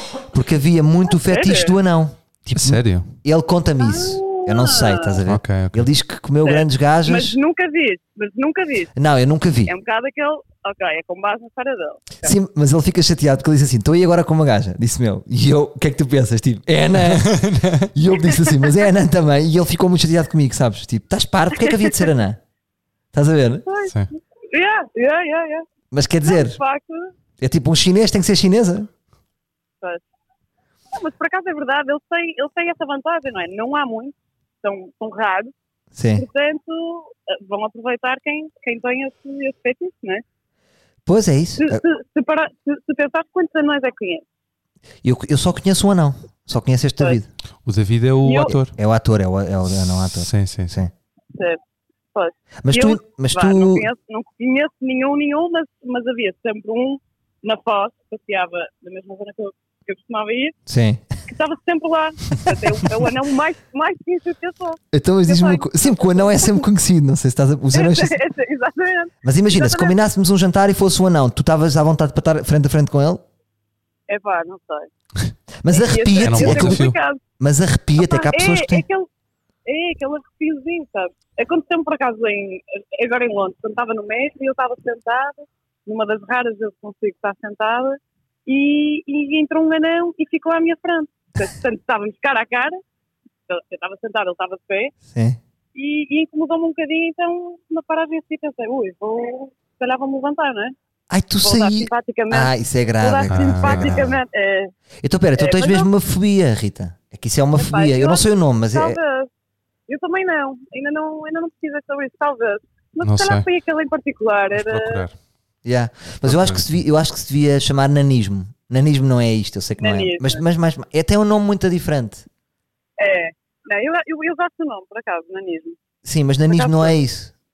Porque havia muito o fetiche do anão. A Tipo, é. Sério? ele conta-me isso. Eu não sei, estás a ver? Ok, ok. Ele diz que comeu grandes gajas. Mas nunca vi, mas nunca vi. Não, eu nunca vi. É um bocado aquele, ok, é com base na história dele. Ok. Sim, mas ele fica chateado porque ele disse assim: estou aí agora com uma gaja. Disse meu. E eu, o que é que tu pensas? Tipo, é Anã. e eu disse assim: mas é Anã também. E ele ficou muito chateado comigo, sabes? Tipo, estás parvo, porque é que havia de ser Anã? Estás a ver? Sim. Yeah, yeah, yeah, yeah. Mas quer De dizer, facto, é tipo um chinês tem que ser chinesa? pois. Não, mas por acaso é verdade, ele tem, ele tem essa vantagem, não é? Não há muito, são, são raros, Sim. portanto eh, vão aproveitar quem, quem tem esse, esse fetiche, não é? Pois é isso. Se, se, se, para, se, se pensar quantos anões é que conhece, Eu, eu só conheço um anão. Só conheço este David. O David é o E eu- ator. É o ator, é o, é o anão ator. Sim, sim, sim. Sim. pessoas. Mas Eu, tu, mas vá, tu não, conheço, não conheço nenhum, nenhum, mas, mas havia sempre um na Foz, que passeava na mesma zona que eu, que eu costumava ir, sim. que estava sempre lá. Portanto, é, o- é o anel mais, mais difícil que eu sou. Então mas diz-me Eu uma coisa. Sim, porque o anão é sempre conhecido, não sei se estás a. Os anões... Exatamente. Mas imagina, se combinássemos um jantar e fosse um anão, tu estavas à vontade para estar frente a frente com ele? É pá, não sei. Mas Ia arrepia-te, Era um ser- é bom ia ser que eu- desafio. complicado. mas arrepia-te, é que há Pá, pessoas que é têm. aquele, é aquele arrepiozinho, sabes? Aconteceu-me por acaso em, agora em Londres, quando estava no metro e eu estava sentada, numa das raras vezes que consigo estar sentada, e, e entrou um anão e ficou à minha frente. Portanto, estávamos cara a cara, eu eu estava sentada, ele estava de pé, Sim. e, e incomodou-me um bocadinho, então na paragem assim pensei, ui, vou, se calhar vou-me levantar, não é? Ai, tu Vou dar saí. simpaticamente. Ah, isso é vou dar grave. grave. simpaticamente. É, Então pera, tu É, tens mas mesmo não- uma fobia, Rita. É que isso é uma Epá, fobia. Eu eu não sei o nome, mas é. Talvez. Eu também não. Ainda não, ainda não pesquisei sobre isso, talvez. Mas Não se sei. calhar foi aquele em particular. Vamos Era procurar. Yeah. Mas eu acho, que se devia, eu acho que se devia chamar nanismo. Nanismo não é isto, eu sei que não é. Nanismo. Mas, mas mais, é até um nome muito diferente. é. Não, eu, eu, eu gosto do nome, por acaso, é nanismo. Sim, mas nanismo não é isso.